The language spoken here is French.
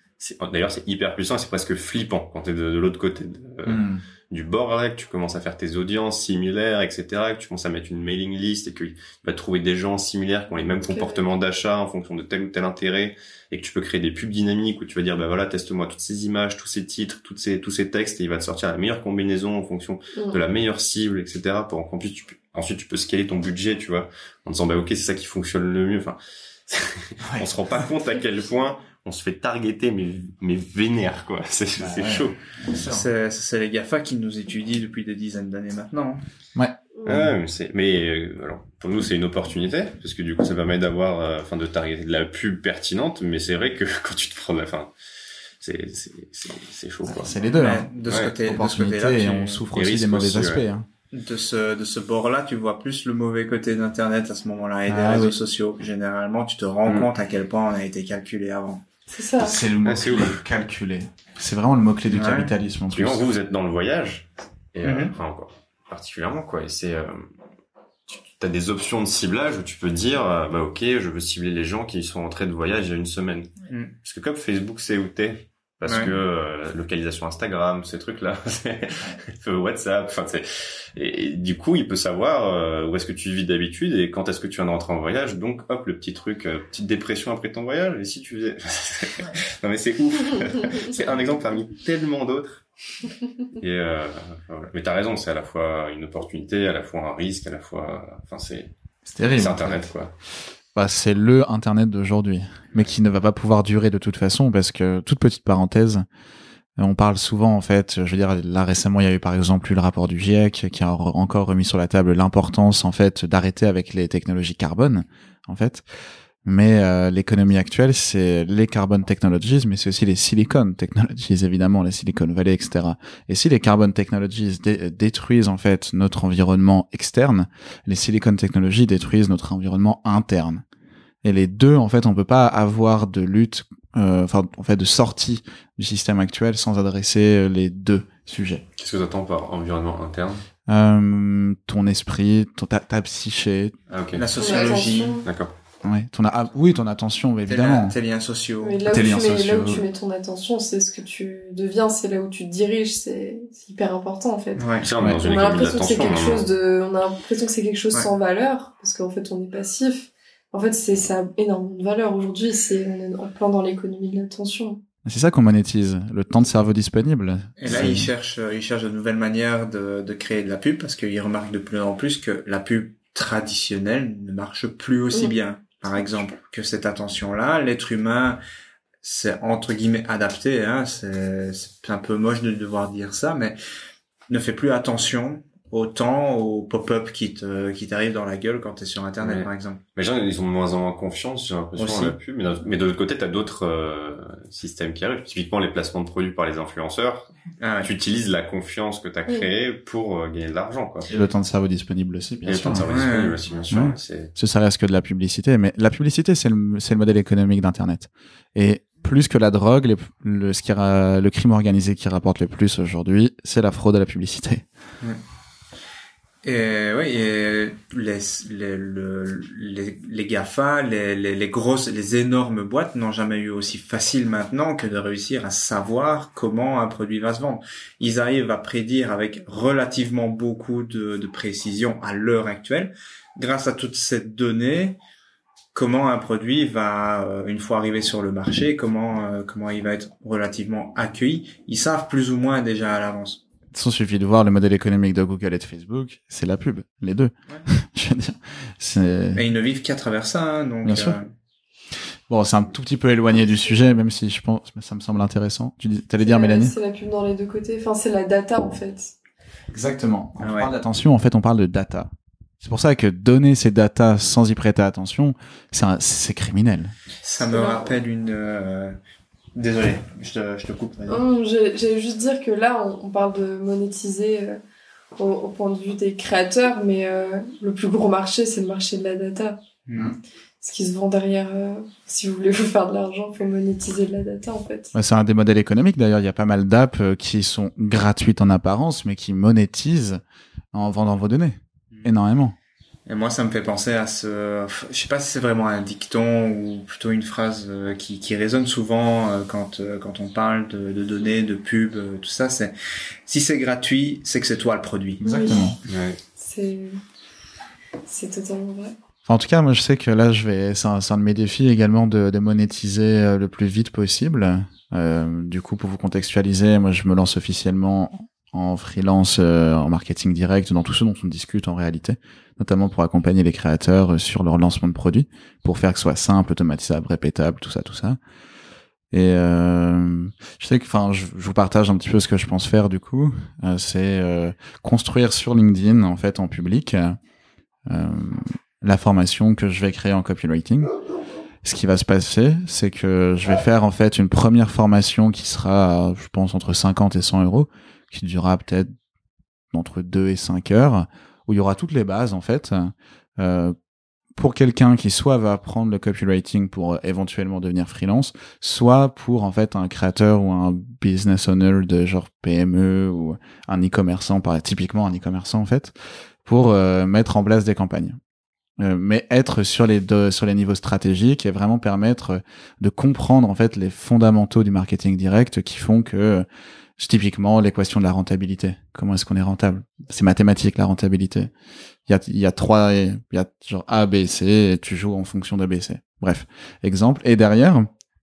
c'est- d'ailleurs c'est hyper puissant, et c'est presque flippant quand t'es de, de l'autre côté de- Hmm. Du bord là, que tu commences à faire tes audiences similaires, etc., que tu commences à mettre une mailing list et que tu vas trouver des gens similaires qui ont les mêmes comportements d'achat en fonction de tel ou tel intérêt et que tu peux créer des pubs dynamiques où tu vas dire bah voilà teste-moi toutes ces images, tous ces titres, toutes ces tous ces textes et il va te sortir la meilleure combinaison en fonction de la meilleure cible, etc. Pour qu'en plus tu peux, ensuite tu peux scaler ton budget, tu vois, en disant bah ok c'est ça qui fonctionne le mieux. Enfin, on se rend pas compte à quel point on se fait targeter mais mais vénère quoi. C'est Bah ouais. chaud. C'est, c'est les GAFA qui nous étudient depuis des dizaines d'années maintenant. hein. Ouais, mais c'est, mais euh, alors pour nous c'est une opportunité parce que du coup ça permet d'avoir, euh, enfin de targeter de la pub pertinente, mais c'est vrai que quand tu te prends la fin, c'est c'est chaud quoi. C'est les deux. Mais Hein. de ce Ouais, côté, de ce Opportunité côté-là, et on souffre et aussi des mauvais aussi, aspects. ouais. hein. de ce de ce bord-là, tu vois plus le mauvais côté d'Internet à ce moment-là et des Ah, réseaux oui. sociaux. Généralement, tu te rends Mm. compte à quel point on a été calculé avant. C'est ça. C'est le mot Ah, c'est calculé. C'est vraiment le mot-clé du Ouais. capitalisme en plus. Vous, vous êtes dans le voyage, et, euh, Mhm. enfin, encore, particulièrement, quoi. Et c'est, euh, tu as des options de ciblage où tu peux dire, euh, bah, ok, je veux cibler les gens qui sont rentrés de voyage il y a une semaine. Mhm. Parce que comme Facebook sait où t'es, parce Ouais. que euh, localisation Instagram, ces trucs-là, c'est- euh, WhatsApp, enfin, c'est, et, et du coup, il peut savoir euh, où est-ce que tu vis d'habitude et quand est-ce que tu viens de rentrer en voyage. Donc, hop, le petit truc, euh, petite dépression après ton voyage. Et si tu faisais, non mais c'est ouf. C'est un exemple parmi tellement d'autres. Et euh, voilà. Mais t'as raison, c'est à la fois une opportunité, à la fois un risque, à la fois, enfin c'est C'est terrible. c'est Internet quoi. Bah, c'est le Internet d'aujourd'hui, mais qui ne va pas pouvoir durer de toute façon parce que toute petite parenthèse, euh, on parle souvent en fait, je veux dire là récemment il y a eu par exemple eu le rapport du GIEC qui a re- encore remis sur la table l'importance en fait d'arrêter avec les technologies carbone en fait. Mais euh, l'économie actuelle, c'est les carbon technologies, mais c'est aussi les silicon technologies, évidemment, les Silicon Valley, etc. Et si les carbon technologies dé- détruisent en fait notre environnement externe, les silicon technologies détruisent notre environnement interne. Et les deux, en fait, on peut pas avoir de lutte, euh, enfin, en fait, de sortie du système actuel sans adresser euh, les deux sujets. Qu'est-ce que t'entends par environnement interne? Euh, ton esprit, ton, ta, ta psyché, Ah ok, La sociologie, d'accord. Ouais, ton, ah, oui, ton attention, évidemment. tes liens sociaux. Mais là où, tu liens mets, là où sociaux. tu mets ton attention, c'est ce que tu deviens, c'est là où tu te diriges, c'est hyper important en fait. Ouais. Ça, on Ouais. a l'impression que c'est quelque chose de, on a l'impression que c'est quelque chose Ouais. sans valeur, parce qu'en fait on est passif. En fait, c'est ça a énormément de valeur aujourd'hui. C'est on est en plein dans l'économie de l'attention. C'est ça qu'on monétise, le temps de cerveau disponible. Et là, ils cherchent, euh, ils cherchent de nouvelles manières de, de créer de la pub parce qu'ils remarquent de plus en plus que la pub traditionnelle ne marche plus aussi bien. Par exemple, que cette attention-là, l'être humain, c'est entre guillemets adapté. Hein, c'est un peu moche de devoir dire ça, mais ne fait plus attention autant aux pop-up qui te qui t'arrivent dans la gueule quand tu es sur Internet, Ouais. par exemple. Mais les gens, ils ont de moins en moins confiance, j'ai l'impression, dans la pub. Mais, d'un- mais de l'autre côté, t'as d'autres euh, systèmes qui arrivent. Typiquement, les placements de produits par les influenceurs. Ah ouais. Tu utilises la confiance que t'as Oui. créée pour euh, gagner de l'argent, quoi. Et le temps de cerveau disponible aussi, Et bien le sûr. temps de Ouais. disponible aussi, bien sûr. Ouais. C'est Ce ça reste que de la publicité, mais la publicité, c'est le, c'est le modèle économique d'Internet. Et plus que la drogue, les- le, ce qui le crime organisé qui rapporte le plus aujourd'hui, c'est la fraude à la publicité. Et oui, les les le- les, les Gafa, les, les les grosses, les énormes boîtes n'ont jamais eu aussi facile maintenant que de réussir à savoir comment un produit va se vendre. Ils arrivent à prédire avec relativement beaucoup de, de précision à l'heure actuelle, grâce à toutes ces données, comment un produit va euh, une fois arrivé sur le marché, comment euh, comment il va être relativement accueilli. Ils savent plus ou moins déjà à l'avance. Il suffit de voir le modèle économique de Google et de Facebook, c'est la pub, les deux. Je veux dire, c'est Et ils ne vivent qu'à travers ça, hein, donc. Bien sûr. euh, bon, c'est un tout petit peu éloigné du sujet, même si je pense, ça me semble intéressant. Tu dis, t'allais dire, Euh, Mélanie? C'est la pub dans les deux côtés. Enfin, c'est la data en fait. Exactement. Quand Ah on ouais. parle d'attention, en fait, on parle de data. C'est pour ça que donner ces data sans y prêter attention, c'est criminel. Ça me rappelle une. euh, Désolé, je te, je te coupe. J'allais juste dire que là, on, on parle de monétiser euh, au, au point de vue des créateurs, mais euh, le plus gros marché, c'est le marché de la data. Mm. Ce qui se vend derrière, euh, si vous voulez vous faire de l'argent, faut monétiser de la data en fait. Ouais, C'est un des modèles économiques d'ailleurs. Il y a pas mal d'apps qui sont gratuites en apparence, mais qui monétisent en vendant vos données. Énormément. Et moi, ça me fait penser à ce. Je sais pas si c'est vraiment un dicton ou plutôt une phrase euh, qui, qui résonne souvent euh, quand euh, quand on parle de, de données, de pub, euh, tout ça. C'est si c'est gratuit, c'est que c'est toi le produit. Exactement. ouais. C'est c'est totalement vrai. Enfin, en tout cas, moi, je sais que là, je vais. C'est un, de mes défis également de, de monétiser le plus vite possible. Euh, du coup, pour vous contextualiser, moi, je me lance officiellement en freelance, euh, en marketing direct, dans tout ce dont on discute en réalité, notamment pour accompagner les créateurs euh, sur leur lancement de produits, pour faire que ce soit simple, automatisable, répétable, tout ça, tout ça. Et euh, je sais que, enfin, je, je vous partage un petit peu ce que je pense faire du coup. Euh, c'est euh, construire sur LinkedIn, en fait, en public, euh, la formation que je vais créer en copywriting. Ce qui va se passer, c'est que je vais faire en fait une première formation qui sera, je pense, entre 50 et 100 euros, qui durera peut-être entre 2 et 5 heures, où il y aura toutes les bases en fait, euh, pour quelqu'un qui soit va apprendre le copywriting pour euh, éventuellement devenir freelance, soit pour en fait un créateur ou un business owner de genre PME ou un e-commerçant, typiquement un e-commerçant en fait, pour euh, mettre en place des campagnes. Mais être sur les sur les niveaux stratégiques et vraiment permettre de comprendre en fait les fondamentaux du marketing direct qui font que typiquement l'équation de la rentabilité. Comment est-ce qu'on est rentable? C'est mathématique la rentabilité. Il y a, il y a trois, il y a genre A, B, C, et tu joues en fonction de B, C. Bref, exemple. Et derrière,